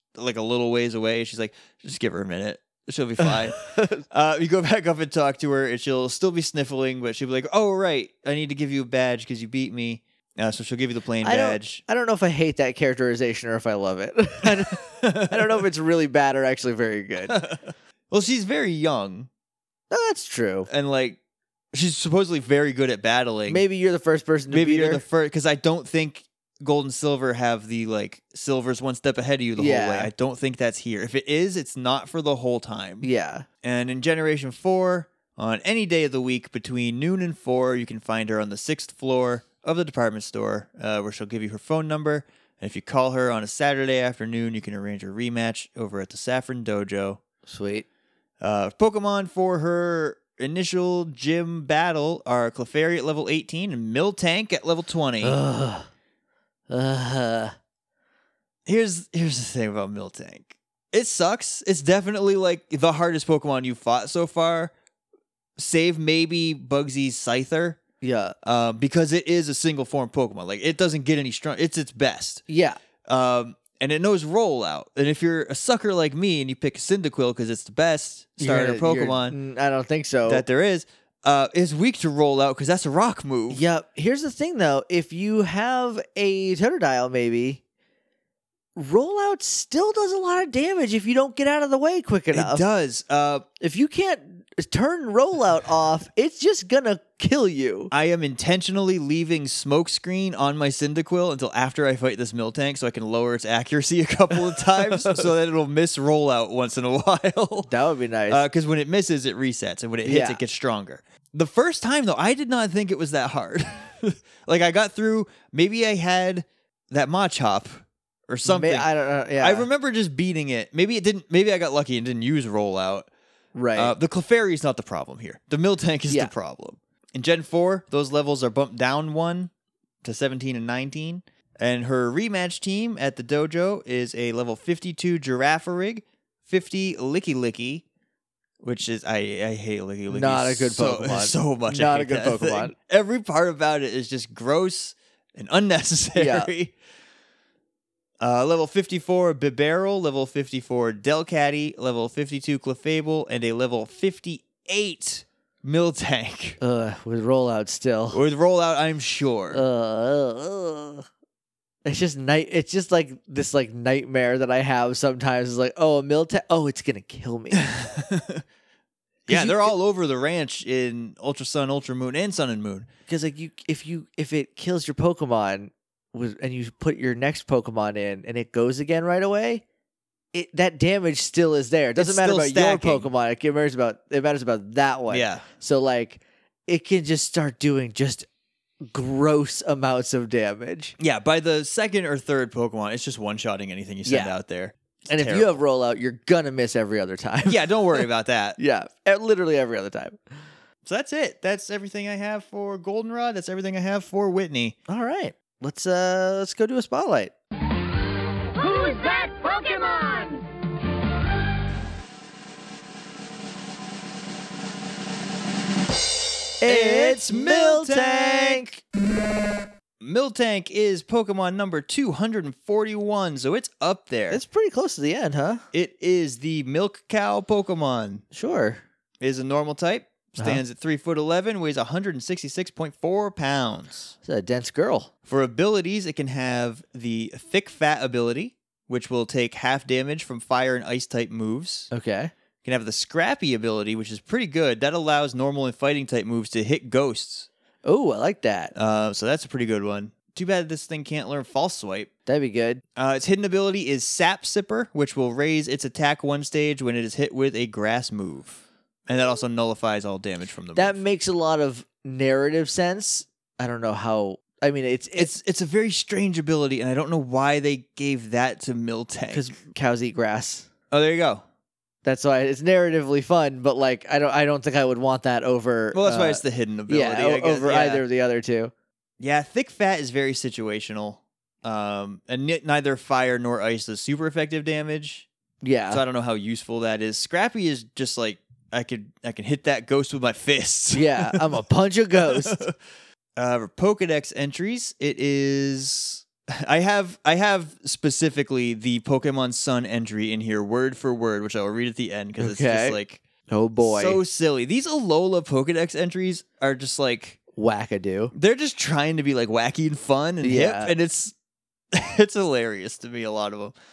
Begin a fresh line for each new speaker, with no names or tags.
like a little ways away. She's like, just give her a minute. She'll be fine. uh, you go back up and talk to her, and she'll still be sniffling, but she'll be like, "Oh right, I need to give you a badge because you beat me." Uh, so she'll give you the plain
I don't-
badge.
I don't know if I hate that characterization or if I love it. I don't- I don't know if it's really bad or actually very good. No,
well, she's very young,
that's true.
and like she's supposedly very good at battling.
Maybe you're the first person to
maybe
beat
you're
her.
the first because I don't think gold and silver have the like silver's one step ahead of you the
Yeah.
whole way. I don't think that's here. If it is, it's not for the whole time.
yeah.
And in Generation 4, on any day of the week between noon and 4, you can find her on the sixth floor of the department store uh, where she'll give you her phone number. And if you call her on a Saturday afternoon, you can arrange a rematch over at the Saffron Dojo.
Sweet.
Uh, Pokemon for her initial gym battle are Clefairy at level 18 and Miltank at level 20.
Ugh. Ugh.
here's here's the thing about Miltank. It sucks. It's definitely like the hardest Pokemon you fought so far, save maybe Bugsy's Scyther,
Yeah.
uh, because it is a single form Pokemon. Like it doesn't get any strong. It's its best,
Yeah.
um, and it knows Rollout. And if you're a sucker like me and you pick Cyndaquil because it's the best starter
You're- you're-
Pokemon
mm, I don't think so.
that there is, uh, is weak to Rollout because that's a rock move.
Yeah. Here's the thing, though. If you have a Totodile, maybe rollout still does a lot of damage if you don't get out of the way quick
It
enough.
does. Uh,
If you can't turn rollout off, it's just gonna kill you.
I am intentionally leaving smokescreen on my Cyndaquil until after I fight this Miltank so I can lower its accuracy a couple of times so that it'll miss rollout once in a while.
That would be nice.
Because when it misses, it resets, and when it hits,
Yeah.
it gets stronger. The first time, though, I did not think it was that hard. like, I got through, maybe I had that Machop or something.
May- I don't know. Yeah,
I remember just beating it. Maybe it didn't. Maybe I got lucky and didn't use rollout.
Right.
Uh, the Clefairy is not the problem here. The Miltank is
Yeah.
the problem. In Gen 4, those levels are bumped down one to 17 and 19. And her rematch team at the dojo is a level 52 Giraffarig, 50 Licky Licky, which is, I, I hate Licky Licky.
Not a good
so,
Pokemon.
So much. I
Not
hate
a good
that thing.
Pokemon.
Every part about it is just gross and unnecessary. Uh, level 54 Bibarel, level 54 Delcatty, level 52 Clefable, and a level 58 Miltank.
Ugh, with rollout still.
With rollout, I'm sure.
Ugh, ugh, ugh. It's just night. It's just like this like nightmare that I have sometimes. Is like, oh, a Miltank. Oh, it's gonna kill me.
yeah,
you
they're
c-
all over the ranch in Ultra Sun, Ultra Moon, and Sun and Moon.
Because like you, if you, if it kills your Pokemon, with and you put your next Pokemon in, and it goes again right away, it that damage still is there. It doesn't
It's
matter
still
about your
stacking.
Pokemon. It matters about it matters about that one.
Yeah.
So like, it can just start doing just gross amounts of damage.
Yeah, by the second or third Pokemon, it's just one shotting anything you send
Yeah.
out there. It's
and if you
terrible.
have rollout, you're gonna miss every other time.
Yeah, don't worry about that.
yeah, eh, literally every other time.
So that's it. That's everything I have for Goldenrod. That's everything I have for Whitney.
All right, let's uh let's go do a spotlight.
Who's that Pokemon?
It's
Miltank.
Miltank! Miltank is Pokemon number 241, so it's up there.
It's pretty close to the end, huh?
It is the milk cow Pokemon.
Sure.
It is a normal type,
Uh-huh.
stands at 3 foot 11, weighs 166.4 pounds.
It's a dense girl.
For abilities, it can have the thick fat ability, which will take half damage from fire and ice type moves.
Okay.
It can have the scrappy ability, which is pretty good. That allows normal and fighting type moves to hit ghosts.
Oh, I like that.
Uh, so that's a pretty good one. Too bad this thing can't learn false swipe.
That'd be good.
Uh, its hidden ability is Sap Sipper, which will raise its attack one stage when it is hit with a grass move. And that also nullifies all damage from the
That
move.
makes a lot of narrative sense. I don't know how. I mean, it's it's
It's it's a very strange ability, and I don't know why they gave that to
because
Miltank.
cows eat grass.
Oh, there you go.
That's why it's narratively fun, but like I don't I don't think I would want that over.
Well, that's why
uh,
it's the hidden ability.
yeah
I
o-
guess.
over
yeah.
either of the other two.
Yeah, thick fat is very situational, um, and ni- neither fire nor ice does super effective damage.
Yeah.
So I don't know how useful that is. Scrappy is just like I could I can hit that ghost with my fists.
Yeah, I'm a punch a ghost.
uh, for Pokedex entries, it is. I have I have specifically the Pokemon Sun entry in here, word for word, which I will read at the end because it's
Okay.
just like
Oh boy,
so silly. These Alola Pokedex entries are just like
wackadoo.
they're just trying to be like wacky and fun and
Yeah.
hip, and it's it's hilarious to me. A lot of them.